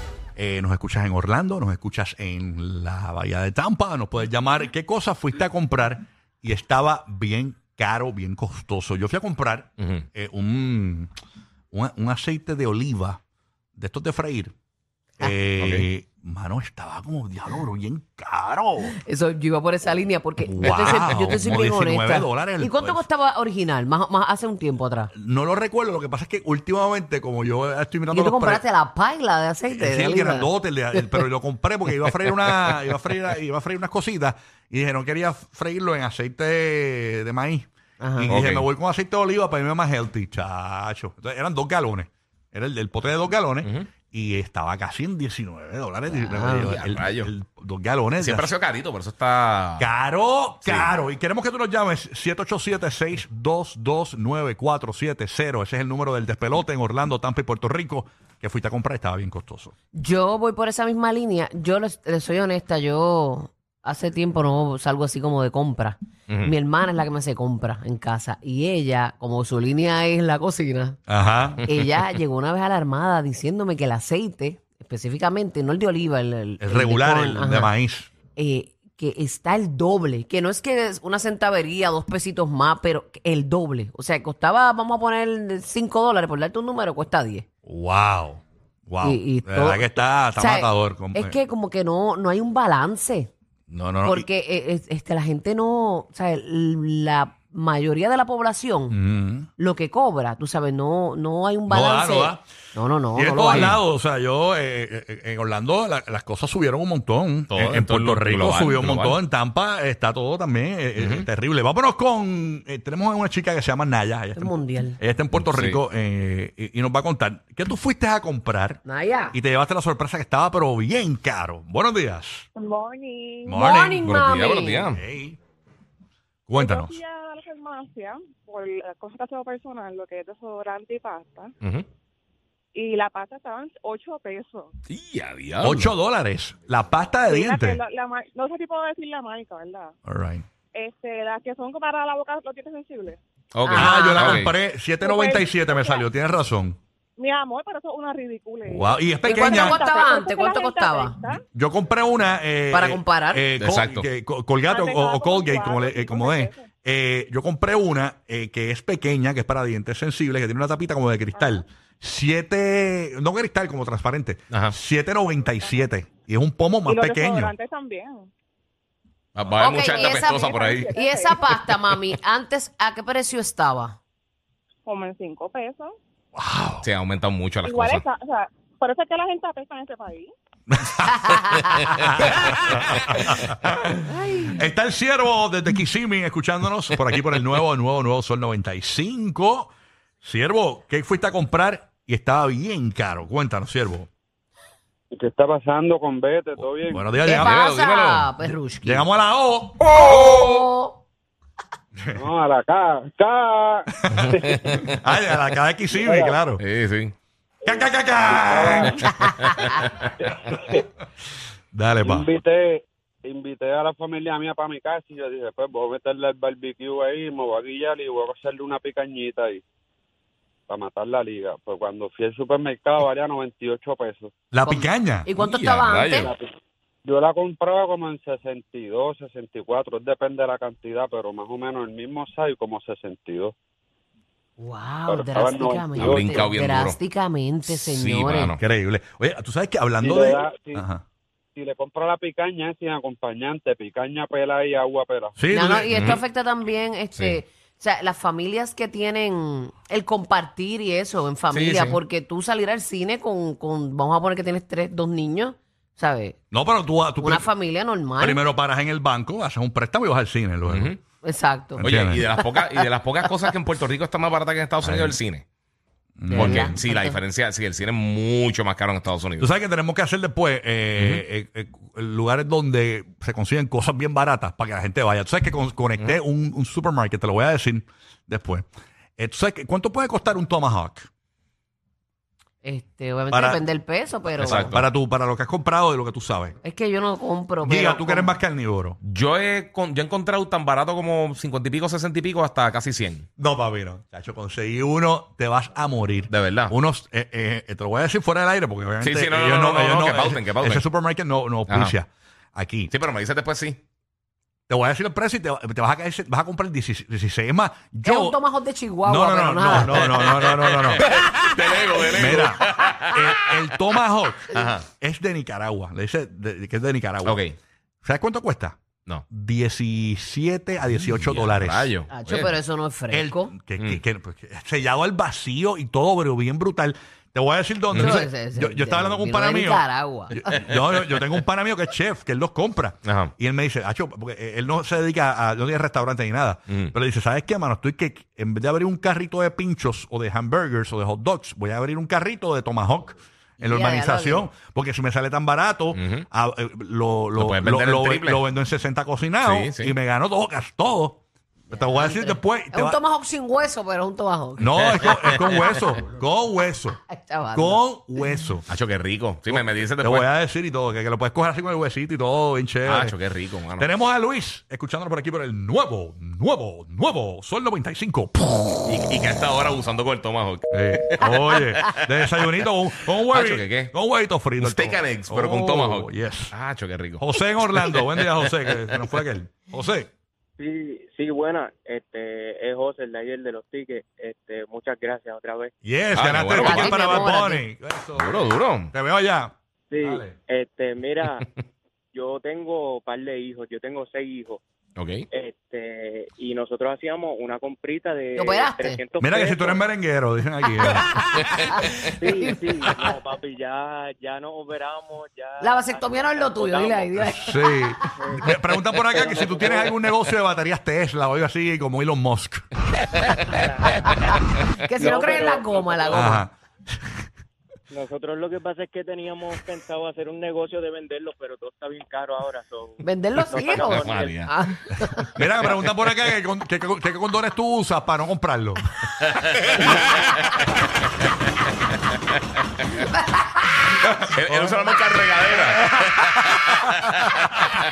eh, nos escuchas en Orlando, nos escuchas en la Bahía de Tampa. Nos puedes llamar. ¿Qué cosa fuiste a comprar y estaba bien caro, bien costoso? Yo fui a comprar eh, un, un- un aceite de oliva de estos de freír. Eh, Mano, estaba como diablo, bro, bien caro. Eso, yo iba por esa línea porque yo Wow, te soy- yo te soy como bien 19 honesta. dólares el- ¿Y cuánto el- costaba original? Más, más hace un tiempo atrás. No lo recuerdo, lo que pasa es que últimamente, como yo estoy mirando Y tú los pre- Eh, compraste la paila de aceite. Sí, de el oliva. grandote, el de- el- pero lo compré porque iba a freír una, iba a freír, iba a freír unas cositas y dije, no quería freírlo en aceite de maíz. Ajá. Y dije, Ok. me voy con aceite de oliva para irme más healthy, chacho. Entonces, eran dos galones. Era el, el pote de dos galones y estaba casi en 19 Ah, dólares. ya, el, rayos. el- dos galones. Siempre ha sido carito, por eso está. Caro, caro. Y queremos que tú nos llames 787-622-9470. Ese es el número del despelote en Orlando, Tampa y Puerto Rico, que fuiste a comprar. Estaba bien costoso. Yo voy por esa misma línea. Yo les, les soy honesta, yo hace tiempo no salgo así como de compra. Mi hermana es la que me hace compra en casa y ella, como su línea es la cocina, Ajá. ella llegó una vez alarmada diciéndome que el aceite, específicamente, no el de oliva, el, el- el El de regular, corn, el de ajá, maíz. eh, que está el doble, que no es que es una centavería, dos pesitos más, pero el doble. O sea, costaba, vamos a poner 5 dólares, por darte un número, cuesta 10. Wow. Wow. Y- y De verdad todo- que está, está O sea, matador. com- Es que como que no, no hay un balance. No, no, no. porque eh, es- este, la gente no, o sea, el- la mayoría de la población, Mm. lo que cobra, tú sabes, no, no hay un No da, balance. no da. no, no, no, y es no lo todos hay. lados, o sea, yo eh, eh, en Orlando la- las cosas subieron un montón. Todo, en, en en todo Puerto el Rico global, subió un global. montón, en Tampa está todo también eh, eh, terrible. Vámonos con, eh, tenemos a una chica que se llama Naya, ella está, Es en- mundial. ella está en Puerto Sí. Rico eh, y, y nos va a contar que tú fuiste a comprar Naya. y te llevaste la sorpresa que estaba pero bien caro. Buenos días. Morning. Morning, Buenos días, mami. buenos días. Hey. Cuéntanos. Yo fui a la farmacia por la cosa que hacía personal, lo que es desodorante y pasta. Ujú. Y la pasta estaba en 8 pesos. Y a diablo. 8 dólares. La pasta de Sí, la que- dientes. la- la mar- no sé si puedo decir la marca, ¿verdad? All right. Este, las que son para la boca, los dientes sensibles. Ok. Ah, yo la Ok. compré. 7.97 me salió. Tienes razón. Mi amor, pero eso es una ridícula. Wow. Y es ¿Y pequeña. cuánto costaba Entonces, antes? eso es que ¿Cuánto la gente costaba? acepta. Yo compré una. eh, Para comparar. eh, Col- Exacto. que- co- Colgate o, Antes estaba o Colgate, como como, le, cuatro, eh, como cinco es. pesos. Eh, yo compré una eh, que es pequeña, que es para dientes sensibles, que tiene una tapita como de cristal. 7. No cristal, como transparente. Ajá. 7.97. Y es un pomo más y los pequeño. desodorantes también. Ah, Va a haber Ok, mucha y gente esa- apestosa por ahí. Y esa pasta, mami, antes, ¿a qué precio estaba? Como en 5 pesos. Se han aumentado mucho las Igual cosas. esa, o sea, por eso es que la gente apesta en este país. Está el ciervo desde Kissimmee escuchándonos por aquí por el nuevo, nuevo, nuevo Sol 95. Ciervo, ¿qué fuiste a comprar? Y estaba bien caro. Cuéntanos, ciervo. ¿Qué está pasando con Vete? ¿Todo bien? Buenos días, ¿Qué llegamos, pasa, Perrushki? llegamos a la O. Oh, No, a la K. K. Ay, a la cara de Kissimmee, claro. Sí, sí. Ca, ca, ca, ca. Dale, pa. invité, invité a la familia mía para mi casa y yo dije, pues voy a meterle el barbecue ahí, me voy a guillar y voy a hacerle una picañita ahí para matar la liga. Pues cuando fui al supermercado valía 98 pesos. La picaña. ¿Y cuánto Ya, estaba rayos. antes? Yo la compraba como en 62, 64, depende de la cantidad, pero más o menos el mismo size como 62. Wow, Pero estaba en drásticamente. 92. Ha brincado bien duro. drásticamente, Sí, señores. mano. Increíble. Oye, tú sabes que hablando Y le de. da- sí. Ajá. Si le compro la picaña es sin acompañante, picaña pela y agua pela. Sí, No, tú no, le- y esto afecta también, este, o sea, las familias que tienen el compartir y eso en familia, sí. porque tú salir al cine con, con, vamos a poner que tienes tres, dos niños, ¿sabes? no, pero tú, tú Una pri- familia normal. primero paras en el banco, haces un préstamo y vas al cine luego. Ujú. Exacto. pues Oye, y de, las pocas, y de las pocas cosas que en Puerto Rico está más barata que en Estados Unidos el cine. Mm. De Porque verdad. sí, la diferencia, sí, el cine es mucho más caro en Estados Tú Unidos. sabes que tenemos que hacer después eh, eh, eh, lugares donde se consiguen cosas bien baratas para que la gente vaya. Tú sabes que con- conecté un, un supermarket, te lo voy a decir después. Eh, ¿tú sabes qué? ¿Cuánto puede costar un tomahawk? Este, obviamente Para- depende del peso, pero Exacto. Para, tu, para lo que has comprado y lo que tú sabes. es que yo no compro. Diga, pero tú que eres más carnívoro. Yo he, con- yo he encontrado tan barato como 50 y pico, 60 y pico, hasta casi 100. No, papi, no. Chacho, conseguí uno, te vas a morir. De verdad. Unos, eh, eh, te lo voy a decir fuera del aire porque obviamente sí, no, no, ellos no, no, no, ellos no, no- que pauten, que pauten. Ese supermercado no, no Ajá. auspicia aquí. Sí, pero me dices después sí. Te voy a decir el precio y te, va- te vas, a caer, vas a comprar 16, 16 más. Es Yo, un tomahawk de Chihuahua, no, pero no, no, nada. no, no, no, no, no, no, no, no. Te lego, te Mira, el, el Tomahawk Ajá. es de Nicaragua. Le dice de- que es de Nicaragua. Ok. ¿Sabes cuánto cuesta? No. 17 a 18 dólares. Rayo. Acho, Oye, pero eso no es El, fresco. que, Mm. que- que- pues, que sellado al vacío y todo, pero bien brutal. Te voy a decir dónde. Eso Entonces, es- es- yo, yo estaba hablando con un vino de pana mío. Nicaragua. Yo, eh, yo- yo tengo un pana mío que es chef, que él los compra. Ajá. Y él me dice, Acho, porque él no se dedica a, no tiene restaurante ni nada. Mm. Pero le dice, ¿sabes qué, mano? Estoy que en vez de abrir un carrito de pinchos o de hamburgers o de hot dogs, voy a abrir un carrito de tomahawk en la Ya, ya lo urbanización. Porque si me sale tan barato, Ujú. a- eh, lo, lo- Lo puedes lo- vender en lo- triple. lo vendo en 60 cocinados Sí, sí. y me gano todo, casi todo. te voy a decir después. Es te un va- tomahawk sin hueso, pero es un tomahawk. No, es con, es con hueso. Con hueso. Ay, chaval. Con hueso. Acho, qué rico. Sí, me, me dices Te voy después. a decir y todo, que, que lo puedes coger así con el huesito y todo, bien chévere. Acho, qué rico, mano. Tenemos a Luis escuchándolo por aquí por el nuevo, nuevo, nuevo Sol 95. Y, y que a esta hora abusando con el tomahawk. Eh, oye, de desayunito con un- con un huevito, Acho, ¿qué, qué? con un huevito frito. Un steak and eggs, pero con Oh, tomahawk. yes. Acho, qué rico. José en Orlando. Buen día, José, que se nos fue aquel. José. Sí, sí, buena. Este, es José, el de ayer de los tickets. Este, muchas gracias otra vez. Yes, Ah, ganaste bueno, el ticket bueno. para Dime, Bad ahora Bunny. Eso. Duro, duro. Te veo allá. Sí, Dale. este, mira, yo tengo un par de hijos, yo tengo seis hijos. Ok. Este, y nosotros hacíamos una comprita de ¿Te operaste? 300 Mira que si tú eres pesos. merenguero, dicen aquí. ¿eh? Sí, sí, no, papi, ya, ya nos operamos, ya. La vasectomía no es lo tuyo, dile ahí, dile ahí. Sí. Me preguntan por acá que si tú tienes algún negocio de baterías Tesla o algo así, como Elon Musk. Que si no, No, creen en pero- la goma, la goma. Ajá. Nosotros lo que pasa es que teníamos pensado hacer un negocio de venderlos, pero todo está bien caro ahora. so- Vender los no hijos. sacamos el- María. Ah, Mira, me preguntan por acá que, con- que- que- que condones tú usas para no comprarlo. Él, él usa la marca regadera.